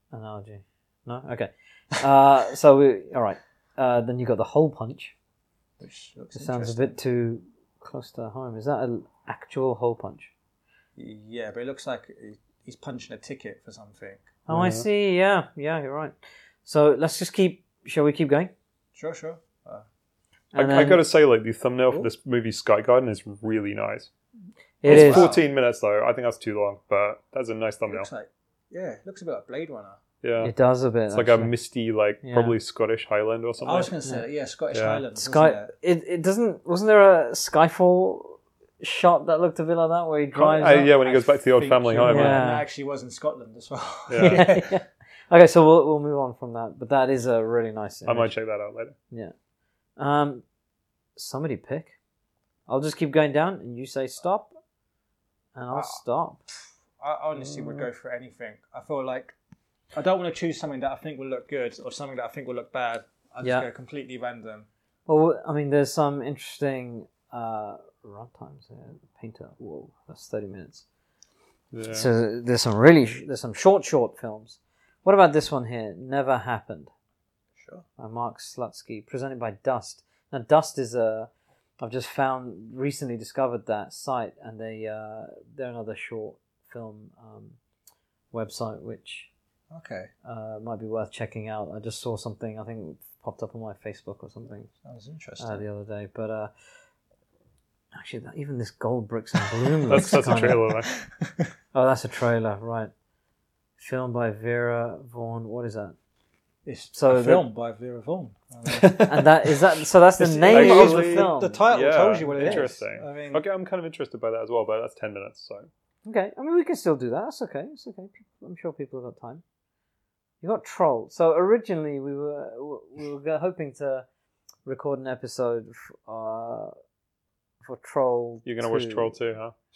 analogy. No, okay. Uh, so we all right. Uh, then you got the hole punch. which looks It sounds a interesting. bit too close to home. Is that an actual hole punch? Yeah, but it looks like he- he's punching a ticket for something. Oh, I see. Yeah, yeah, you're right. So let's just keep. Shall we keep going? Sure, sure. Uh, I, And I then- gotta say, like the thumbnail Oh. for this movie Sky Garden is really nice. It it's is. 14 minutes though. I think that's too long, but that's a nice it thumbnail. looks like yeah, it looks a bit like Blade Runner. yeah, It does a bit. it's like a actually. misty, like Yeah. probably Scottish Highland or something. I was going to say yeah, Scottish Yeah. Highlands. sky. wasn't it? It, it doesn't. Wasn't there a Skyfall shot that looked a bit like that where he drives? Uh, up? yeah, when he goes back to the old Think family you- home. Yeah. right? And that actually was in Scotland as well. Yeah. Okay, so we'll, we'll move on from that, but that is a really nice. Image. I might check that out later. Yeah. Um, Somebody pick. I'll just keep going down, and you say stop, and I'll Ah. stop. I honestly would go for anything. I feel like I don't want to choose something that I think will look good or something that I think will look bad. I just Yeah. go completely random. Well, I mean, there's some interesting uh, run times. There. Painter, whoa, that's thirty minutes. Yeah. So there's some really sh- there's some short short films. What about this one here? Never happened Sure. by Mark Slutsky, presented by Dust. Now Dust is a I've just found recently discovered that site, and they uh, they're another short film um, website which Okay. uh, might be worth checking out. I just saw something I think popped up on my Facebook or something That was interesting. uh, the other day, but uh, actually, that, even this gold bricks and bloom. that's looks that's a kinda- trailer. Though. Oh, that's a trailer, right? Filmed by Vera Vaughan. What is that? it's So so the- a film by Vera Vaughn. I mean, And that is that. So that's the It's name of the actually- film. the title yeah, tells you what it is. interesting. I mean, okay, I'm kind of interested by that as well, but that's ten minutes. So okay, I mean we can still do that. That's okay. It's okay. I'm sure people have got time. You got Troll. So originally we were we were go- hoping to record an episode f- uh, for Troll. you're gonna watch Troll Two, huh?